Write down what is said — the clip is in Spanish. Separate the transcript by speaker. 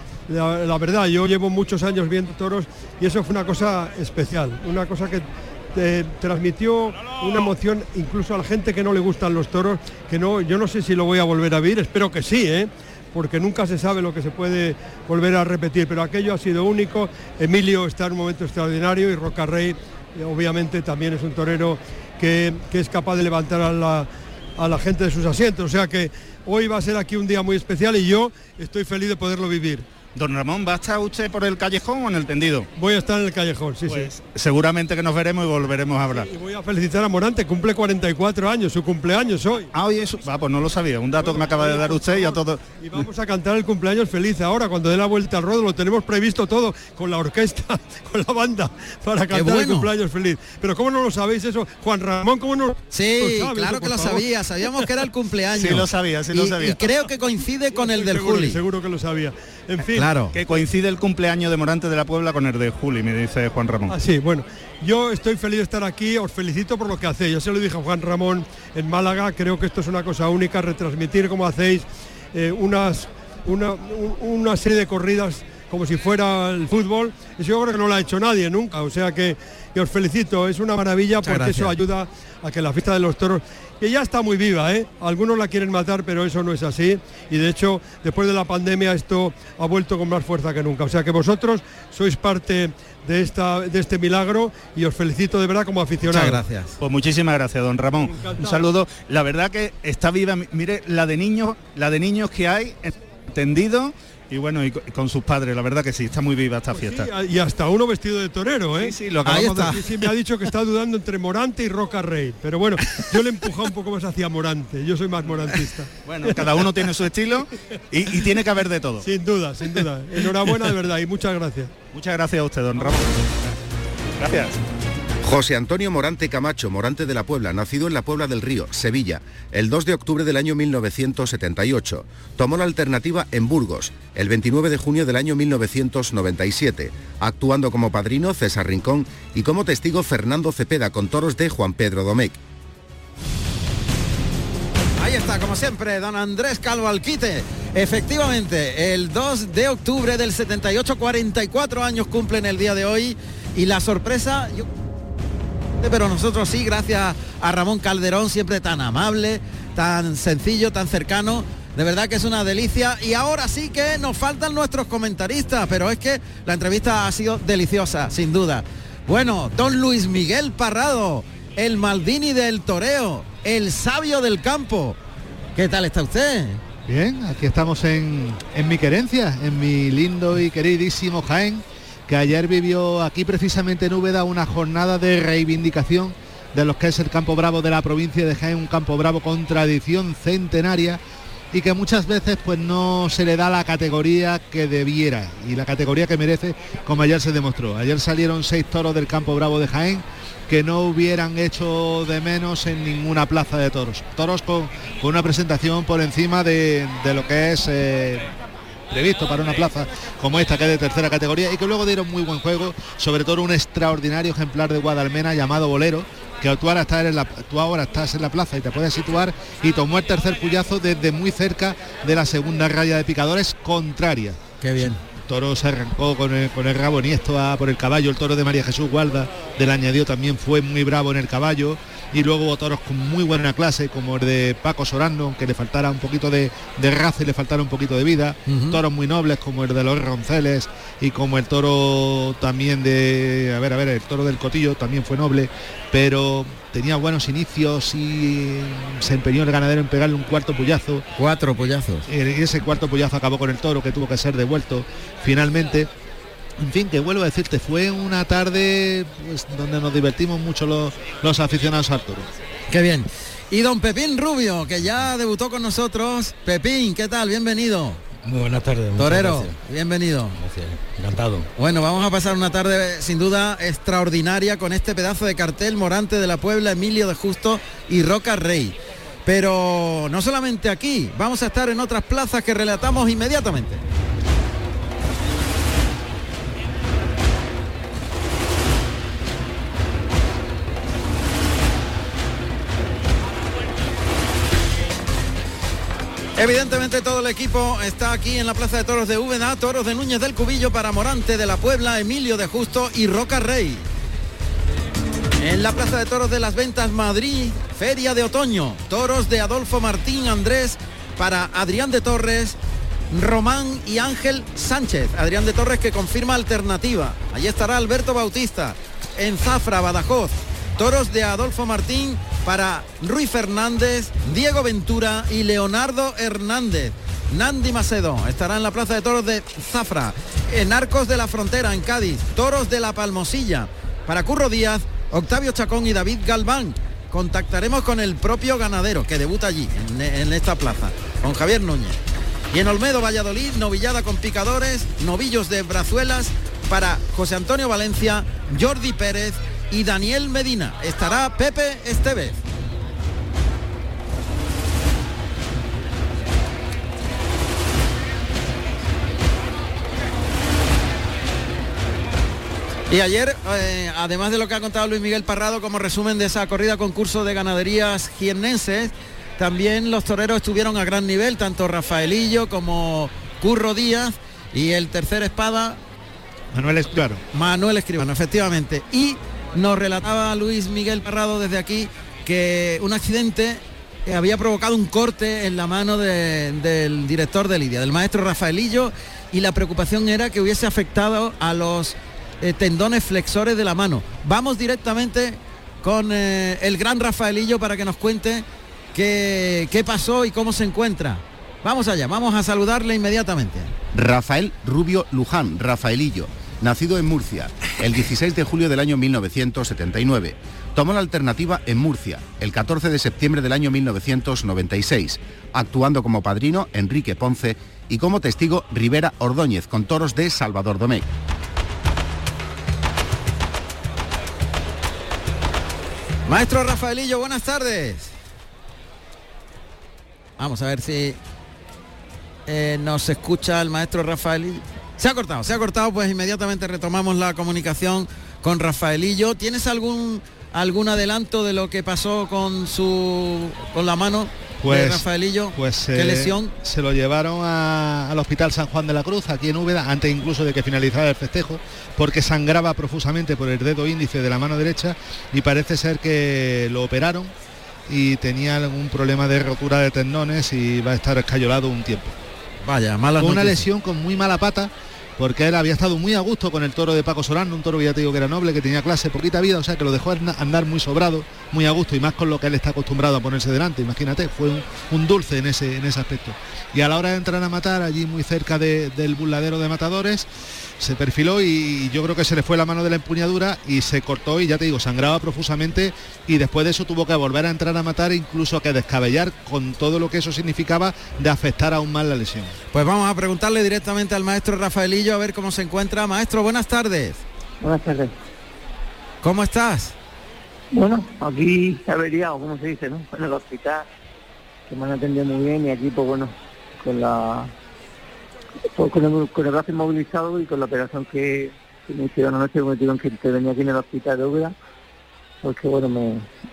Speaker 1: la, verdad, yo llevo muchos años viendo toros y eso fue una cosa especial, una cosa que transmitió una emoción incluso a la gente que no le gustan los toros, que no, yo no sé si lo voy a volver a vivir, espero que sí, ¿eh? porque nunca se sabe lo que se puede volver a repetir, pero aquello ha sido único, Emilio está en un momento extraordinario y Rocarrey obviamente también es un torero que, que es capaz de levantar a la, a la gente de sus asientos. O sea que hoy va a ser aquí un día muy especial y yo estoy feliz de poderlo vivir.
Speaker 2: Don Ramón, ¿va a estar usted por el callejón o en el tendido?
Speaker 1: Voy a estar en el callejón, sí,
Speaker 2: Pues
Speaker 1: sí.
Speaker 2: seguramente que nos veremos y volveremos a hablar.
Speaker 1: Y voy a felicitar a Morante, cumple 44 años, su cumpleaños hoy.
Speaker 2: Ah, oye, eso, ah, pues no lo sabía, un dato que me acaba de dar usted y a todos.
Speaker 1: Y vamos a cantar el cumpleaños feliz ahora, cuando dé la vuelta al ruedo, lo tenemos previsto todo, con la orquesta, con la banda, para cantar el
Speaker 3: bueno.
Speaker 1: cumpleaños feliz. Pero ¿cómo no lo sabéis eso? Juan Ramón, ¿cómo no
Speaker 3: Sí,
Speaker 1: lo sabe
Speaker 3: claro
Speaker 1: eso,
Speaker 3: que lo
Speaker 1: favor?
Speaker 3: sabía, sabíamos que era el cumpleaños.
Speaker 2: Sí lo sabía, sí lo
Speaker 3: Y-
Speaker 2: sabía.
Speaker 3: Y creo que coincide con el del
Speaker 1: Seguro,
Speaker 3: Juli.
Speaker 1: Seguro que lo sabía. En fin.
Speaker 3: Claro.
Speaker 2: Que coincide el cumpleaños de Morante de la Puebla con el de Juli, me dice Juan Ramón.
Speaker 1: Ah, sí, bueno, yo estoy feliz de estar aquí, os felicito por lo que hacéis. Ya se lo dije a Juan Ramón en Málaga, creo que esto es una cosa única, retransmitir como hacéis eh, unas, una, un- una serie de corridas como si fuera el fútbol. Eso yo creo que no lo ha hecho nadie nunca, o sea que, que os felicito, es una maravilla
Speaker 3: Muchas
Speaker 1: porque eso ayuda a que la fiesta de los toros, que ya está muy viva, ¿eh? algunos la quieren matar, pero eso no es así. Y de hecho, después de la pandemia esto ha vuelto con más fuerza que nunca. O sea que vosotros sois parte de, esta, de este milagro y os felicito de verdad como aficionados.
Speaker 3: Muchas gracias.
Speaker 2: Pues muchísimas gracias, don Ramón. Un saludo. La verdad que está viva, mi- mire, la de niños, la de niños que hay, entendido, y bueno, y co- con sus padres, la verdad que sí, está muy viva esta fiesta.
Speaker 1: Sí, y hasta uno vestido de torero, ¿eh?
Speaker 2: Sí, sí, lo
Speaker 1: Ahí
Speaker 2: acabamos de-
Speaker 1: está. Sí, sí, me ha dicho que está dudando entre Morante y Roca Rey. Pero bueno, yo le he empujado un poco más hacia Morante. Yo soy más morantista.
Speaker 2: Bueno, cada uno tiene su estilo y, y tiene que haber de todo.
Speaker 1: Sin duda, sin duda. Enhorabuena de verdad y muchas gracias.
Speaker 2: Muchas gracias a usted, don Ramón. Gracias.
Speaker 4: José Antonio Morante Camacho, Morante de la Puebla, nacido en la Puebla del Río, Sevilla, el 2 de octubre del año 1978. Tomó la alternativa en Burgos, el 29 de junio del año 1997, actuando como padrino César Rincón y como testigo Fernando Cepeda con toros de Juan Pedro Domecq.
Speaker 3: Ahí está, como siempre, don Andrés Calvo Alquite. Efectivamente, el 2 de octubre del 78, 44 años cumplen el día de hoy. Y la sorpresa, pero nosotros sí, gracias a Ramón Calderón, siempre tan amable, tan sencillo, tan cercano. De verdad que es una delicia. Y ahora sí que nos faltan nuestros comentaristas, pero es que la entrevista ha sido deliciosa, sin duda. Bueno, don Luis Miguel Parrado, el Maldini del Toreo, el sabio del campo. ¿Qué tal está usted?
Speaker 5: Bien, aquí estamos en, en mi querencia, en mi lindo y queridísimo Jaén, que ayer vivió aquí precisamente en Úbeda una jornada de reivindicación de los que es el Campo Bravo de la provincia de Jaén, un Campo Bravo con tradición centenaria y que muchas veces pues no se le da la categoría que debiera y la categoría que merece como ayer se demostró. Ayer salieron seis toros del campo bravo de Jaén que no hubieran hecho de menos en ninguna plaza de toros. Toros con, una presentación por encima de, lo que es eh, previsto para una plaza como esta que es de tercera categoría y que luego dieron muy buen juego, sobre todo un extraordinario ejemplar de Guadalmena llamado Bolero, que tú ahora, estás en la, tú ahora estás en la plaza y te puedes situar y tomó el tercer puyazo desde muy cerca de la segunda raya de picadores contraria.
Speaker 3: Qué bien.
Speaker 5: El toro se arrancó con el, con el rabo niesto a, por el caballo, el toro de María Jesús Gualda del añadió también fue muy bravo en el caballo y luego toros con muy buena clase como el de Paco Sorando, que le faltara un poquito de, raza y le faltara un poquito de vida, toros muy nobles como el de los Ronceles y como el toro también de, a ver, a ver, el toro del Cotillo también fue noble, pero tenía buenos inicios y se empeñó el ganadero en pegarle un cuarto puyazo.
Speaker 3: Cuatro puyazos.
Speaker 5: Y ese cuarto puyazo acabó con el toro que tuvo que ser devuelto finalmente en fin, que vuelvo a decirte, fue una tarde pues, donde nos divertimos mucho los, aficionados al toro.
Speaker 3: Qué bien. Y don Pepín Rubio, que ya debutó con nosotros. Pepín, ¿qué tal? Bienvenido.
Speaker 6: Muy buenas tardes.
Speaker 3: Torero, bienvenido.
Speaker 6: Gracias, encantado.
Speaker 3: Bueno, vamos a pasar una tarde sin duda extraordinaria con este pedazo de cartel Morante de la Puebla, Emilio de Justo y Roca Rey. Pero no solamente aquí, vamos a estar en otras plazas que relatamos inmediatamente. Evidentemente todo el equipo está aquí en la Plaza de Toros de Úbeda, Toros de Núñez del Cubillo para Morante de la Puebla, Emilio de Justo y Roca Rey. En la Plaza de Toros de las Ventas Madrid, Feria de Otoño, Toros de Adolfo Martín Andrés para Adrián de Torres, Román y Ángel Sánchez. Adrián de Torres que confirma alternativa. Allí estará Alberto Bautista. En Zafra, Badajoz, Toros de Adolfo Martín para Ruiz Fernández, Diego Ventura y Leonardo Hernández. Nandi Macedo estará en la Plaza de Toros de Zafra, en Arcos de la Frontera, en Cádiz, Toros de la Palmosilla, para Curro Díaz, Octavio Chacón y David Galván. Contactaremos con el propio ganadero que debuta allí, en, en esta plaza, con Javier Núñez. Y en Olmedo, Valladolid, novillada con picadores, novillos de brazuelas para José Antonio Valencia, Jordi Pérez y Daniel Medina. Estará Pepe Estevez. Y ayer, eh, además de lo que ha contado Luis Miguel Parrado como resumen de esa corrida concurso de ganaderías jiennenses, también los toreros estuvieron a gran nivel, tanto Rafaelillo como Curro Díaz y el tercer espada.
Speaker 5: Manuel Escribano.
Speaker 3: Manuel Escribano, efectivamente. Y nos relataba Luis Miguel Parrado desde aquí que un accidente había provocado un corte en la mano del director de Lidia, del maestro Rafaelillo, y la preocupación era que hubiese afectado a los eh, tendones flexores de la mano. Vamos directamente con eh, el gran Rafaelillo para que nos cuente qué, qué pasó y cómo se encuentra. Vamos allá, vamos a saludarle inmediatamente.
Speaker 4: Rafael Rubio Luján, Rafaelillo nacido en Murcia el 16 de julio del año 1979. Tomó la alternativa en Murcia el 14 de septiembre del año 1996, actuando como padrino Enrique Ponce y como testigo Rivera Ordóñez con toros de Salvador Domecq.
Speaker 3: Maestro Rafaelillo, buenas tardes. Vamos a ver si eh, nos escucha el maestro Rafaelillo. Se ha cortado, se ha cortado, pues inmediatamente retomamos la comunicación con Rafaelillo. ¿Tienes algún algún adelanto de lo que pasó con su con la mano
Speaker 5: pues,
Speaker 3: de Rafaelillo?
Speaker 5: Pues
Speaker 3: ¿Qué lesión?
Speaker 5: Se lo llevaron al Hospital San Juan de la Cruz, aquí en Úbeda, antes incluso de que finalizara el festejo, porque sangraba profusamente por el dedo índice de la mano derecha y parece ser que lo operaron y tenía algún problema de rotura de tendones y va a estar escayolado un tiempo.
Speaker 3: Vaya, mala
Speaker 5: Una lesión con muy mala pata porque él había estado muy a gusto con el toro de Paco Solano, un toro ya te digo que era noble, que tenía clase, poquita vida, o sea que lo dejó andar muy sobrado, muy a gusto y más con lo que él está acostumbrado a ponerse delante, imagínate, fue un, dulce en ese, en ese aspecto. Y a la hora de entrar a matar, allí muy cerca del burladero de matadores, se perfiló y yo creo que se le fue la mano de la empuñadura y se cortó y ya te digo, sangraba profusamente y después de eso tuvo que volver a entrar a matar, incluso que descabellar con todo lo que eso significaba de afectar aún más la lesión.
Speaker 3: Pues vamos a preguntarle directamente al maestro Rafaelillo a ver cómo se encuentra. Maestro, buenas tardes.
Speaker 7: Buenas tardes.
Speaker 3: ¿Cómo estás?
Speaker 7: Bueno, aquí averiado, como se dice, ¿no? En el hospital, que me han atendido muy bien y aquí, pues bueno, con la pues, con, el, con el brazo inmovilizado y con la operación que, que me hicieron anoche, me tuvieron que intervenir aquí en el hospital de Úbeda, porque bueno, me,